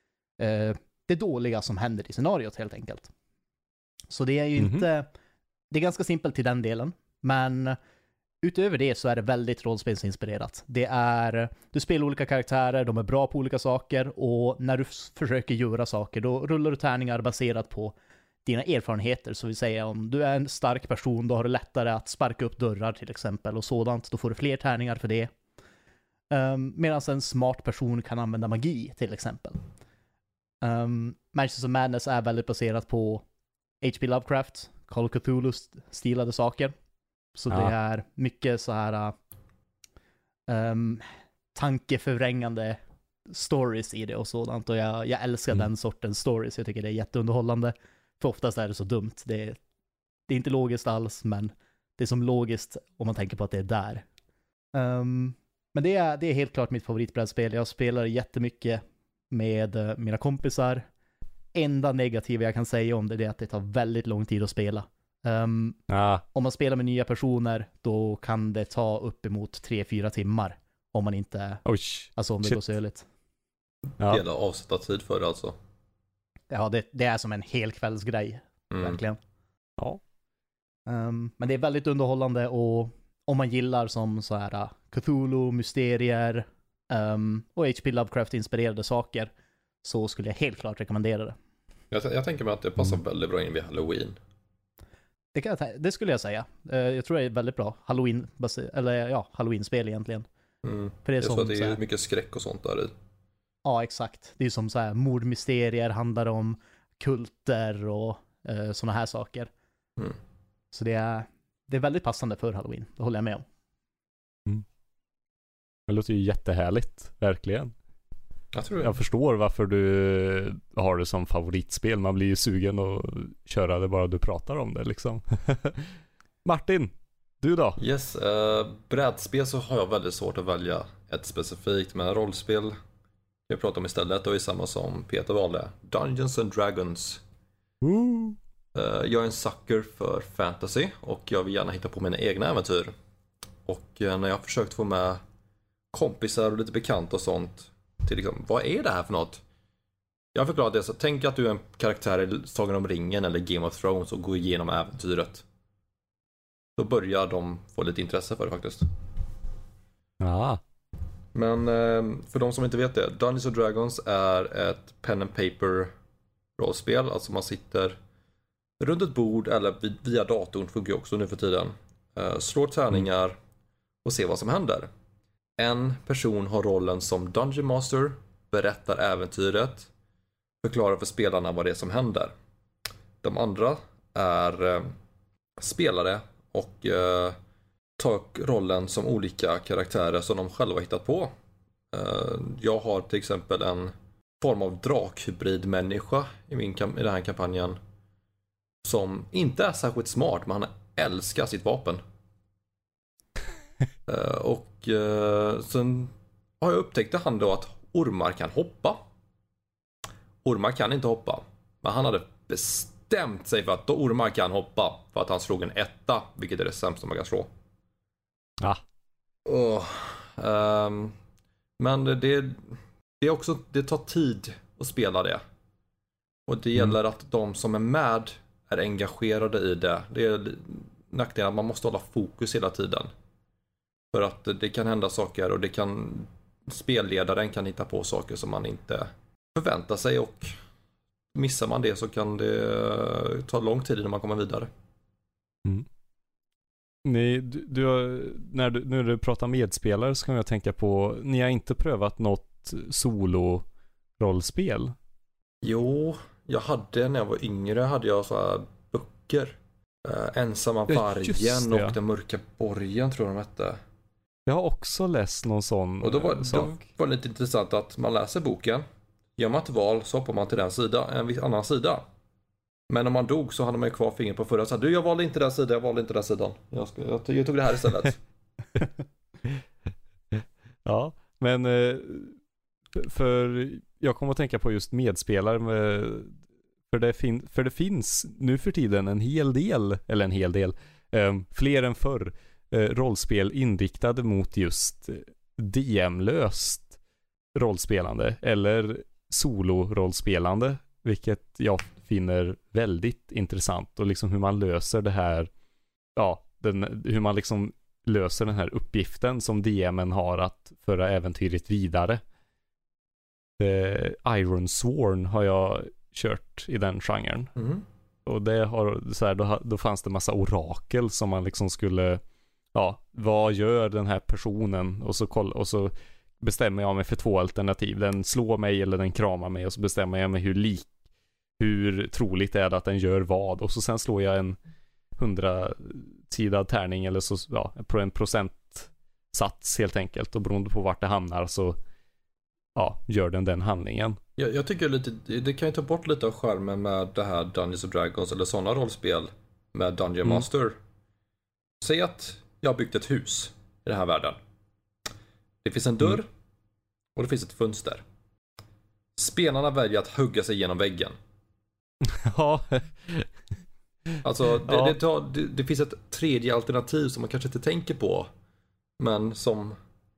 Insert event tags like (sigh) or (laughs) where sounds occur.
eh, det dåliga som händer i scenariot helt enkelt. Så det är ju Mhm. inte, det är ganska simpelt till den delen, men utöver det så är det väldigt rollspelsinspirerat. Det är, du spelar olika karaktärer, de är bra på olika saker och när du försöker göra saker då rullar du tärningar baserat på dina erfarenheter. Så vi säger om du är en stark person, då har du lättare att sparka upp dörrar till exempel och sådant. Då får du fler tärningar för det. Um, Medan en smart person kan använda magi till exempel. Um, of Madness är väldigt baserat på H.P. Lovecraft, Call of Cthulhu-stilade saker. Så Ja. det är mycket så här um, tankeförvrängande stories i det och sådant. Och jag, jag älskar Mm. den sortens stories. Jag tycker det är jätteunderhållande. För oftast är det så dumt. Det är, det är inte logiskt alls, men det är som logiskt om man tänker på att det är där. Ehm, men det är, det är helt klart mitt favoritbrädspel. Jag spelar jättemycket med eh, mina kompisar. Enda negativa jag kan säga om det är att det tar väldigt lång tid att spela. Ehm, Ja, om man spelar med nya personer, då kan det ta uppemot 3-4 timmar. Om man inte, oj. alltså om det Shit. går söligt. Ja. Hela avsätta tid för det alltså. Ja, det, det är som en helkvällsgrej, Mm. verkligen. Ja. Ehm, men det är väldigt underhållande och om man gillar som så här uh, Cthulhu, mysterier ehm, och H.P. Lovecraft-inspirerade saker så skulle jag helt klart rekommendera det. Jag, jag tänker mig att det passar väldigt bra in vid halloween. Det, kan jag, det skulle jag säga. Eh, jag tror det är väldigt bra halloween eller ja, halloween-spel egentligen. Mm. För det är Jag tror att det är mycket skräck och sånt där i. Ja, exakt. Det är som så här mordmysterier, handlar om kulter och uh, sådana här saker. Mm. Så det är, det är väldigt passande för halloween, det håller jag med om. Det låter ju jättehärligt, verkligen. Jag tror det. Jag förstår varför du har det som favoritspel. Man blir ju sugen att köra det bara du pratar om det liksom. (laughs) Martin, du då? Yes, uh, brädspel så har jag väldigt svårt att välja ett specifikt, men rollspel kan jag prata om istället och är samma som Peter valde. Dungeons and Dragons. Eh, jag är en sucker för fantasy och jag vill gärna hitta på mina egna äventyr. Och eh, när jag har försökt få med kompisar och lite bekanta och sånt till liksom, vad är det här för något? Jag har förklarat det så, tänk att du är en karaktär i Sagan om ringen eller Game of Thrones och går igenom äventyret. Då börjar de få lite intresse för det faktiskt. Ja. Men eh, för de som inte vet det, Dungeons and Dragons är ett pen and paper rollspel. Alltså man sitter runt ett bord eller via datorn funkar ju också nu för tiden. Eh, slår tärningar och ser vad som händer. En person har rollen som Dungeon Master, berättar äventyret, förklarar för spelarna vad det är som händer. De andra är eh, spelare och eh, ta rollen som olika karaktärer som de själva hittat på. Eh, jag har till exempel en form av drakhybridmänniska i, min i den här kampanjen. Som inte är särskilt smart, men han älskar sitt vapen. (laughs) Eh, och eh, sen har jag upptäckt han då att ormar kan hoppa. Ormar kan inte hoppa. Men han hade bestämt sig för att då ormar kan hoppa. För att han slog en etta, vilket är det sämsta man kan slå. Ja. Åh, ehm, men det, det är också, det tar tid att spela det. Och det Mm. gäller att de som är med är engagerade i det. Det är nackdelen att man måste hålla fokus hela tiden. För att det kan hända saker och det kan spelledaren kan hitta på saker som man inte förväntar sig och missar man det så kan det ta lång tid innan man kommer vidare. Ni, du, du, när du, när du pratar medspelare så kan jag tänka på, ni har inte prövat något solo-rollspel? Jo, jag hade när jag var yngre hade jag så här böcker. Eh, just vargen ja. och Den mörka borgen tror jag de hette. Jag har också läst någon sån Och då var, eh, då sak. var det lite intressant att man läser boken. Gör man ett val så hoppar man till den sida, en annan sida. Men om man dog så hade man ju kvar fingret på förra. Så här, du jag valde inte den sidan, jag valde inte den sidan. Jag, ska, jag, tog- jag tog det här istället. (laughs) Ja, men eh, för jag kommer att tänka på just medspelare med, för, det fin, för det finns nu för tiden en hel del, eller en hel del, eh, fler än förr, rollspel inriktade mot just eh, DM-löst rollspelande eller solo-rollspelande, vilket jag finner väldigt intressant och liksom hur man löser det här, ja, den, hur man liksom löser den här uppgiften som DMen har att föra äventyret vidare. Eh, Iron Sworn har jag kört i den genren. Mm. Och det har, så här, då, då fanns det massa orakel som man liksom skulle, ja, vad gör den här personen? Och så, koll, och så bestämmer jag mig för två alternativ. Den slår mig eller den kramar mig och så bestämmer jag mig hur lik, hur troligt är det att den gör vad? Och så sen slår jag en hundrasidad tärning eller så, ja, på en procentsats helt enkelt. Och beroende på vart det hamnar så, ja, gör den den handlingen. Jag, jag tycker lite, det kan ju ta bort lite av skärmen med det här Dungeons and Dragons eller sådana rollspel med Dungeon Mm. Master. Säg att jag har byggt ett hus i den här världen. Det finns en dörr Mm. och det finns ett fönster. Spelarna väljer att hugga sig genom väggen. (laughs) ja, Alltså, det, Ja. det, tar, det, det finns ett tredje alternativ som man kanske inte tänker på. Men som